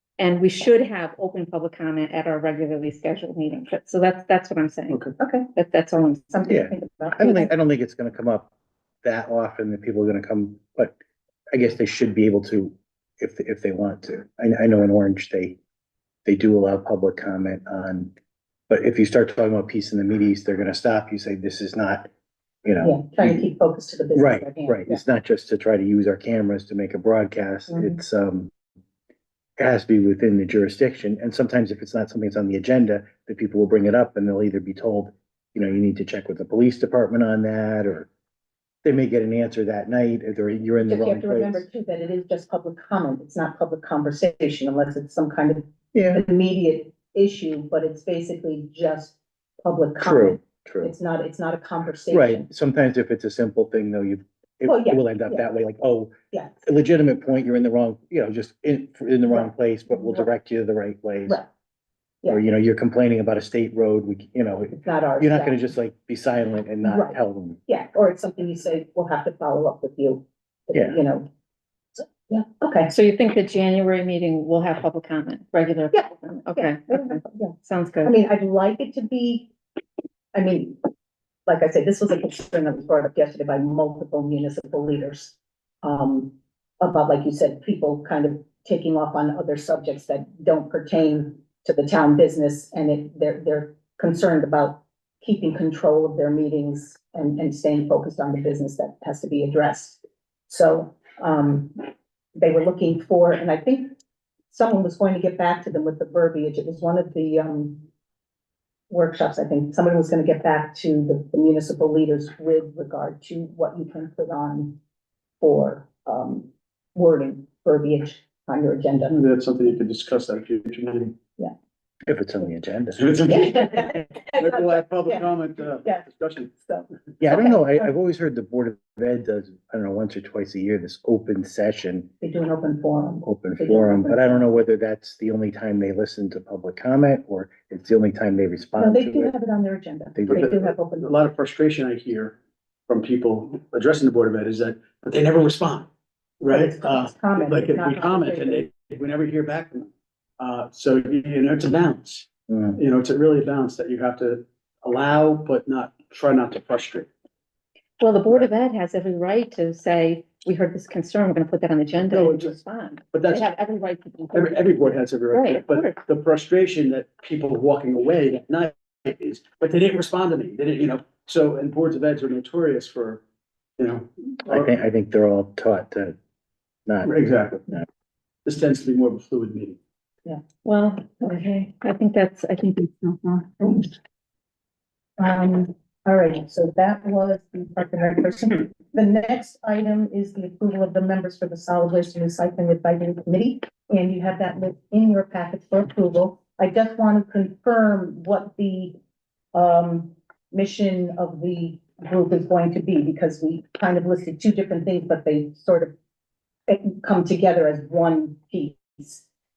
And we should have open public comment at our regularly scheduled meeting. But- So that's, that's what I'm saying. Okay. Okay, That, that's all I'm saying. something Yeah. to think about. I don't think, I don't think it's gonna come up that often that people are gonna come, but I guess they should be able to if, if they want to. I, I know in Orange, they, they do allow public comment on, but if you start talking about peace in the Middle East, they're gonna stop you, say, this is not, you Yeah, know. trying to keep focus to the business. Right, at hand. right. Yeah. It's not just to try to use our cameras to make a broadcast. Mhm. It's, um, it has to be within the jurisdiction. And sometimes if it's not something that's on the agenda, the people will bring it up and they'll either be told, you know, you need to check with the police department on that, or they may get an answer that night, or they're- you're in the Just you wrong have to remember place. too, that it is just public comment. It's not public conversation unless it's some kind of Yeah, immediate issue, but it's basically just public true, comment. true. It's not, it's not a conversation. Right. Sometimes if it's a simple thing, though, you, it Well, yeah, it will end up yeah. that way, like, oh, Yeah, a legitimate point, you're in the wrong, you know, just in, in the wrong place, but we'll Right. direct you to the right place. right. Or, you know, you're complaining about a state road, we, you know, It's not ours. you're not yeah. gonna just like be silent and not Right. tell them. Yeah, or it's something you say, we'll have to follow up with you. Yeah. You know. So, Yeah, okay. So you think the January meeting will have public comment, regular? Yeah. public comment? Okay, Yeah, okay. Yeah, sounds I good. mean, I'd like it to be, I mean, like I said, this was a concern that was brought up yesterday by multiple municipal leaders. Um, about, like you said, people kind of taking off on other subjects that don't pertain to the town business. And it, they're, they're concerned about keeping control of their meetings and, and staying focused on the business that has to be addressed. So, um, they were looking for, and I think someone was going to get back to them with the verbiage. It was one of the, um, workshops, I think. Somebody was gonna get back to the- the municipal leaders with regard to what you can put on for, um, wording, verbiage on your agenda. Maybe that's something you could discuss at a future meeting. If it's on the agenda. Maybe we'll have public Yeah. comment, uh, Yeah. discussion. So, Yeah, I don't Okay. know. I, I've always heard the Board of Ed does, I don't know, once or twice a year, this open session, they do an open forum. open They do forum, open but I don't know whether that's the only time they listen to public comment or it's the only time they No, respond they do to it. have it on their agenda. They They do. do have A open. lot of frustration I hear from people addressing the Board of Ed is that, but they never respond, right? It's Uh, comment, Like if not we comment and they, we never hear back from them. Uh, so, you you know, it's a balance, Mm. you know, it's a really a balance that you have to allow, but not, try not to frustrate. Well, the Board of Ed has every right to say, we heard this concern, we're gonna put that on the agenda No, and it's- respond. But They that's, have every right to. do that. every, every board has every Right, right, of but course. the frustration that people are walking away that night is, but they didn't respond to me, they didn't, you know, so, and boards of eds are notorious for, you know. I think, I think they're all taught to not, Exactly. Yeah. This tends to be more of a fluid meeting. Well, okay, I think that's, I think. that's- Um, all right, so that was the Park and Rec person. The next item is the approval of the members for the solid waste and recycling advisory committee. And you have that list in your packet for approval. I just want to confirm what the um mission of the group is going to be because we kind of listed two different things, but they sort of they can come together as one piece.